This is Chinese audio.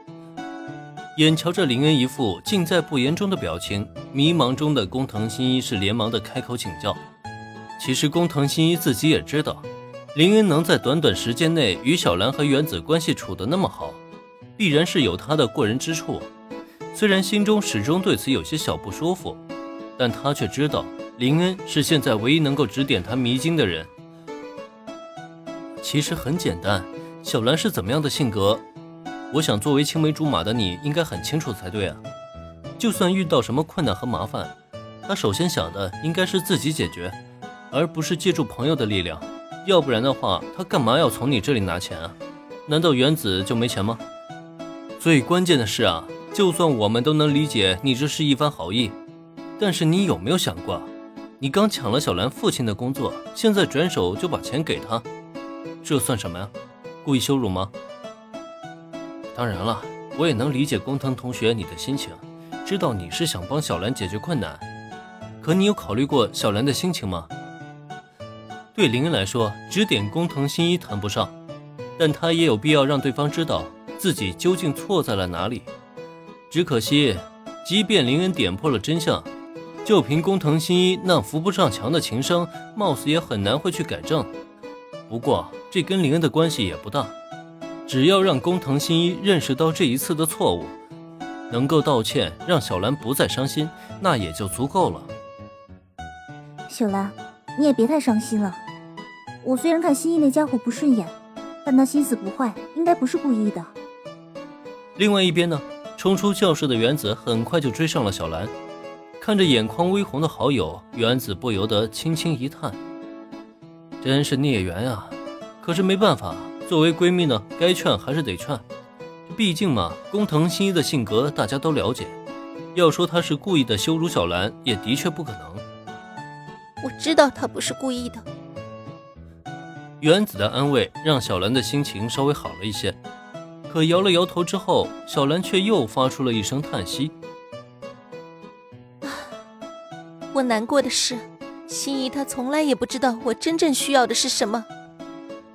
眼瞧着林恩一副尽在不言中的表情，迷茫中的工藤新一是连忙的开口请教。其实工藤新一自己也知道，林恩能在短短时间内与小兰和原子关系处得那么好，必然是有他的过人之处。虽然心中始终对此有些小不舒服，但他却知道林恩是现在唯一能够指点他迷津的人。其实很简单，小兰是怎么样的性格？我想，作为青梅竹马的你，应该很清楚才对啊。就算遇到什么困难和麻烦，他首先想的应该是自己解决，而不是借助朋友的力量。要不然的话，他干嘛要从你这里拿钱啊？难道原子就没钱吗？最关键的是啊，就算我们都能理解你这是一番好意，但是你有没有想过，你刚抢了小兰父亲的工作，现在转手就把钱给他，这算什么呀？故意羞辱吗？当然了，我也能理解工藤同学你的心情，知道你是想帮小兰解决困难。可你有考虑过小兰的心情吗？对林恩来说，指点工藤新一谈不上，但他也有必要让对方知道自己究竟错在了哪里。只可惜，即便林恩点破了真相，就凭工藤新一那扶不上墙的情商，貌似也很难会去改正。不过，这跟林恩的关系也不大。只要让工藤新一认识到这一次的错误，能够道歉，让小兰不再伤心，那也就足够了。小兰，你也别太伤心了。我虽然看新一那家伙不顺眼，但他心思不坏，应该不是故意的。另外一边呢，冲出教室的原子很快就追上了小兰，看着眼眶微红的好友，原子不由得轻轻一叹：“真是孽缘啊！可是没办法，作为闺蜜呢，该劝还是得劝。毕竟嘛，工藤新一的性格大家都了解，要说他是故意的羞辱小兰，也的确不可能。我知道他不是故意的。”原子的安慰让小兰的心情稍微好了一些。可摇了摇头之后，小兰却又发出了一声叹息。我难过的是，心仪她从来也不知道我真正需要的是什么。